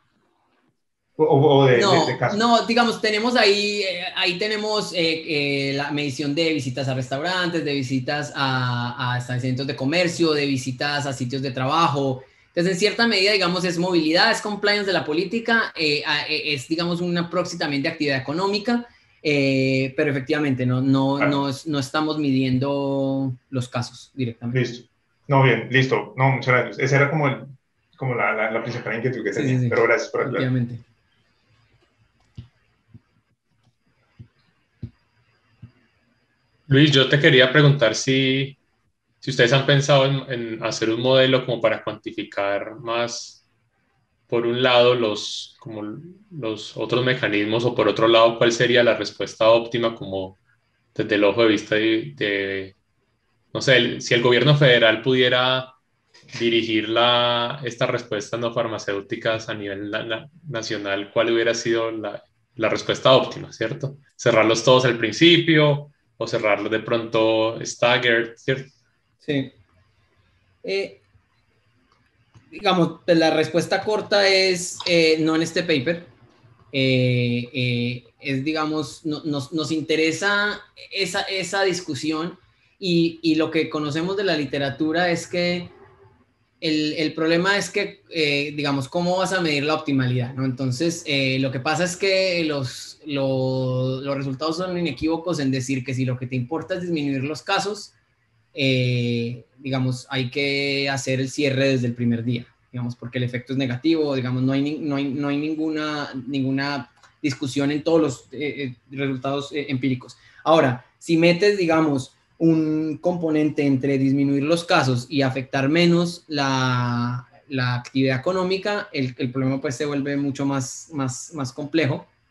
no, No, digamos, tenemos ahí, eh, ahí tenemos eh, eh, la medición de visitas a restaurantes, de visitas a, a, establecimientos de comercio, de visitas a sitios de trabajo. Entonces, en cierta medida, digamos, es movilidad, es compliance de la política, es, digamos, una proxy también de actividad económica, pero efectivamente no, no, no, no, estamos midiendo los casos directamente. Listo. No, bien, listo. No, muchas gracias. Esa era como, el, como la, la, principal inquietud que tenía, pero gracias por aclarar. Luis, yo te quería preguntar si, si ustedes han pensado en, hacer un modelo como para cuantificar más, por un lado, los, como los otros mecanismos o por otro lado, cuál sería la respuesta óptima como desde el ojo de vista de, no sé, si el gobierno federal pudiera dirigir la, estas respuestas no farmacéuticas a nivel nacional, ¿cuál hubiera sido la, la respuesta óptima, ¿cierto? Cerrarlos todos al principio o cerrarlo de pronto staggered, ¿cierto? Sí. Eh, digamos, pues, la respuesta corta es eh, no en este paper. Eh, es, digamos, nos, nos, interesa esa, esa discusión y, y, lo que conocemos de la literatura es que el, el problema es que, digamos, ¿cómo vas a medir la optimalidad? ¿no? Entonces, lo que pasa es que los, los resultados son inequívocos en decir que si lo que te importa es disminuir los casos, eh, digamos, hay que hacer el cierre desde el primer día, digamos, porque el efecto es negativo, digamos, no hay, no hay, no hay ninguna, ninguna discusión en todos los eh, eh, resultados empíricos. Ahora, Si metes, digamos, un componente entre disminuir los casos y afectar menos la, la actividad económica, el, el, problema pues se vuelve mucho más, más, más complejo.